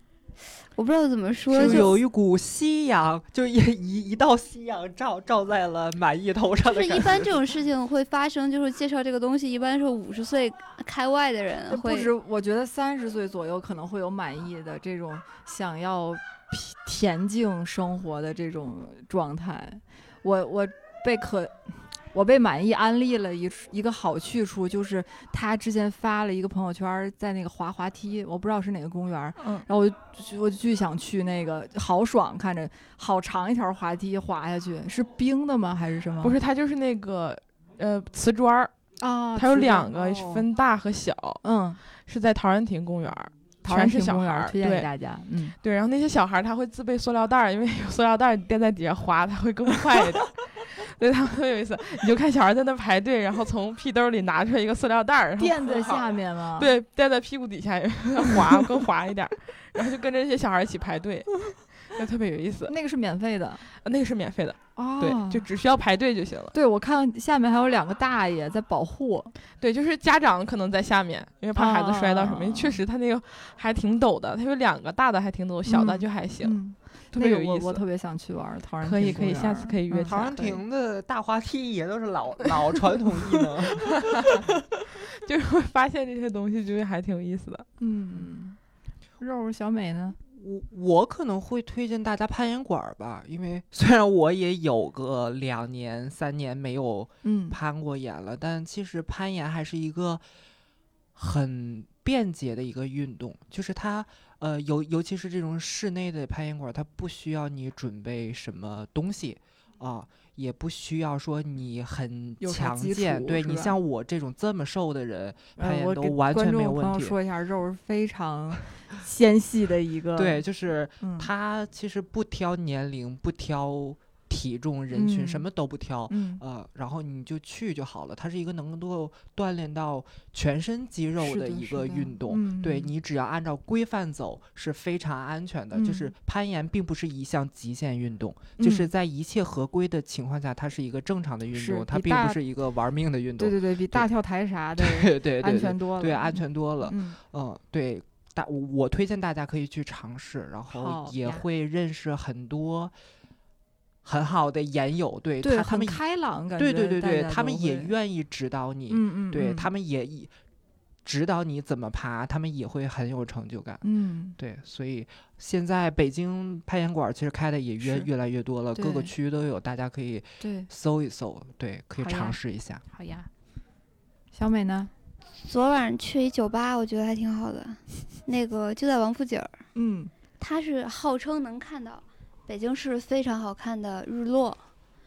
我不知道怎么说，就就有一股夕阳，就一一一道夕阳照照在了满意头上就的是感觉。一般这种事情会发生，就是介绍这个东西，一般是五十岁开外的人呃不会。止，我觉得三十岁左右可能会有满意的这种想要平恬静生活的这种状态。我我被可。我被满意安利了一一个好去处，就是他之前发了一个朋友圈儿，在那个滑滑梯，我不知道是哪个公园儿，嗯，然后我就我就巨想去那个，好爽，看着好长一条滑梯滑下去，是冰的吗？还是什么？嗯不是，它就是那个呃瓷砖儿，啊，它有知道两个是，哦分大和小，嗯是在陶然亭公园儿。陶然全是亭小公孩园儿，推荐给对大家。嗯，对，然后那些小孩儿他会自备塑料袋儿，因为有塑料袋儿你垫在底下滑，他会更快一点。 对，他们特别有意思。你就看小孩儿在那排队，然后从屁兜里拿出来一个塑料袋儿，然后垫在捆好下面吗？，对，垫在屁股底下 滑更滑一点儿，然后就跟着这些小孩儿一起排队，就特别有意思。那个是免费的。呃那个是免费的，哦对，就只需要排队就行了。对，我看下面还有两个大爷在保护，对，就是家长可能在下面，因为怕孩子摔到什么，哦确实他那个还挺陡的，他有两个大的还挺陡，小的嗯就还行，嗯，特那别个有我意我思。特别想去玩儿陶然可以亭可以，公下园次儿可以约嗯起陶来然。亭的大滑梯也都是老老传统技 能。就是会发现这些东西，就是还挺有意思的。嗯，肉肉小美呢？我我可能会推荐大家攀岩馆儿吧，因为虽然我也有个两年三年没有嗯攀过岩了，但其实攀岩还是一个很便捷的一个运动，就是它呃尤尤其是这种室内的攀岩馆儿，它不需要你准备什么东西啊。也不需要说你很有啥强基健，础对是你吧像我这种这么瘦的人，呃攀岩我都给完观全众没有朋问友题。说一下，肉是非常纤细的一个， 对，，就是嗯，他其实不挑年龄，不挑体重人群，什嗯么都不挑。嗯，呃，然后你就去就好了。它是一个能够锻炼到全身肌肉是的一是个的运动，对嗯你只要按照规范走是非常安全的。就是嗯攀岩并不是一项极限运动，就是嗯在一切合规的情况下，它是一个正常的运是动，它比并大不是一个玩命的运对动。对对，比大跳台啥的 对对安对全多了，对，安嗯全多了。嗯，嗯，对，大我我推荐大家可以去尝试，然后好也呀会认识很多很好的研友，对对，他他很们也开朗，感对觉对对大对，家他都们也会愿意指导你，嗯嗯，对嗯他，们也以指导你怎么爬，他们也会很有成就感。嗯，对，所以现在北京攀岩馆儿其实开的也越是越来越多了，各对个区都有，大家可以对，搜一搜，对，可以好呀尝试一下。好呀。小美呢？昨晚去一酒吧，我觉得还挺好的，那个就在王府井儿，嗯，它是号称能看到北京市非常好看的日落。